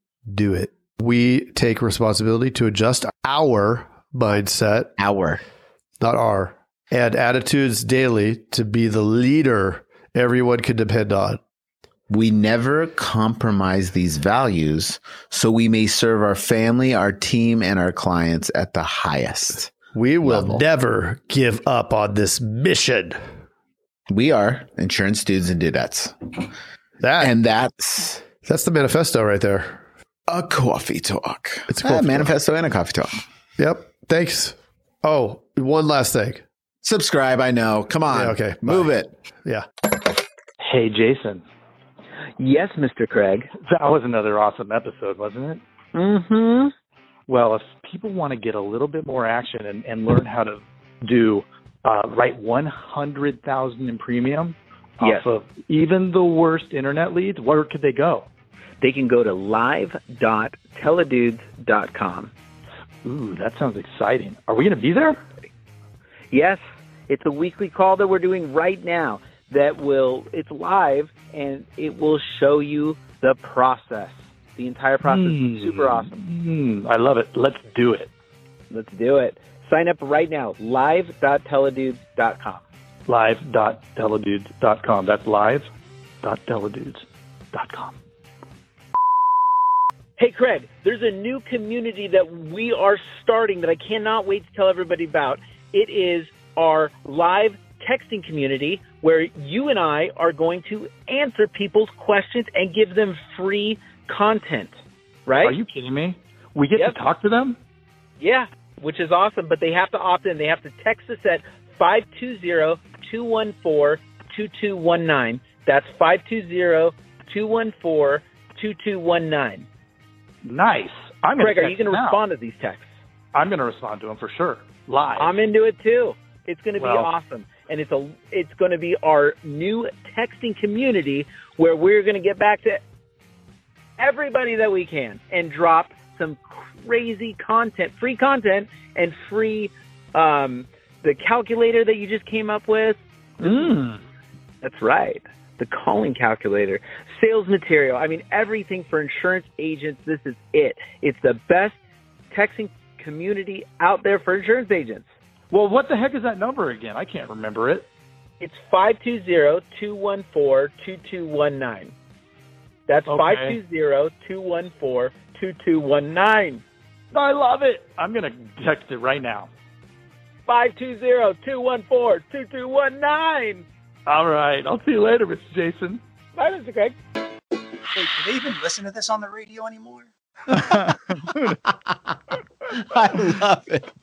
do it we take responsibility to adjust our mindset Hour. not our and attitudes daily to be the leader everyone can depend on We never compromise these values so we may serve our family, our team, and our clients at the highest. we will Level. never give up on this mission We are insurance dudes and dudettes. that And that's that's the manifesto right there a coffee talk. It's It's a a coffee manifesto and a coffee talk. Yep. Thanks. Oh, one last thing. Subscribe, I know. Come on. Yeah, okay. Bye. Move it. Yeah. Hey, Jason. Yes, Mr. Craig. That was another awesome episode, wasn't it? Mm-hmm. Well, if people want to get a little bit more action and, and learn how to do uh, write 100,000 in premium Yes. off of even the worst internet leads, where could they go? They can go to live.teledudes.com. Ooh, that sounds exciting. Are we going to be there? Yes, it's a weekly call that we're doing right now that will, it's live and it will show you the process. The entire process is super awesome. Hmm, I love it. Let's do it. Let's do it. Sign up right now, live.teledudes.com. Live.teledudes.com. That's live.teledudes.com. Hey, Craig, there's a new community that we are starting that I cannot wait to tell everybody about. It is our live texting community where you and I are going to answer people's questions and give them free content, right? Are you kidding me? We get Yep. to talk to them? Yeah, which is awesome, but they have to opt in. They have to text us at 520-214-2219. That's 520-214-2219. Nice. I'm gonna Greg, are you text going to now. respond to these texts? I'm going to respond to them for sure. Live. I'm into it too. It's going to be Well- awesome. And it's a it's going to be our new texting community where we're going to get back to everybody that we can and drop some crazy content, free content and free um, the calculator that you just came up with. Mm. That's right. The calling calculator, sales material. I mean, everything for insurance agents. This is it. It's the best texting community out there for insurance agents. Well, what the heck is that number again? I can't remember it. It's 520-214-2219. That's Okay. five two zero two one four two two one nine. I love it. I'm going to text it right now. Five two zero two one four two two one nine. All right. I'll see you later, Mr. Jason. Bye, Mr. Craig. Wait, do they even listen to this on the radio anymore? I love it.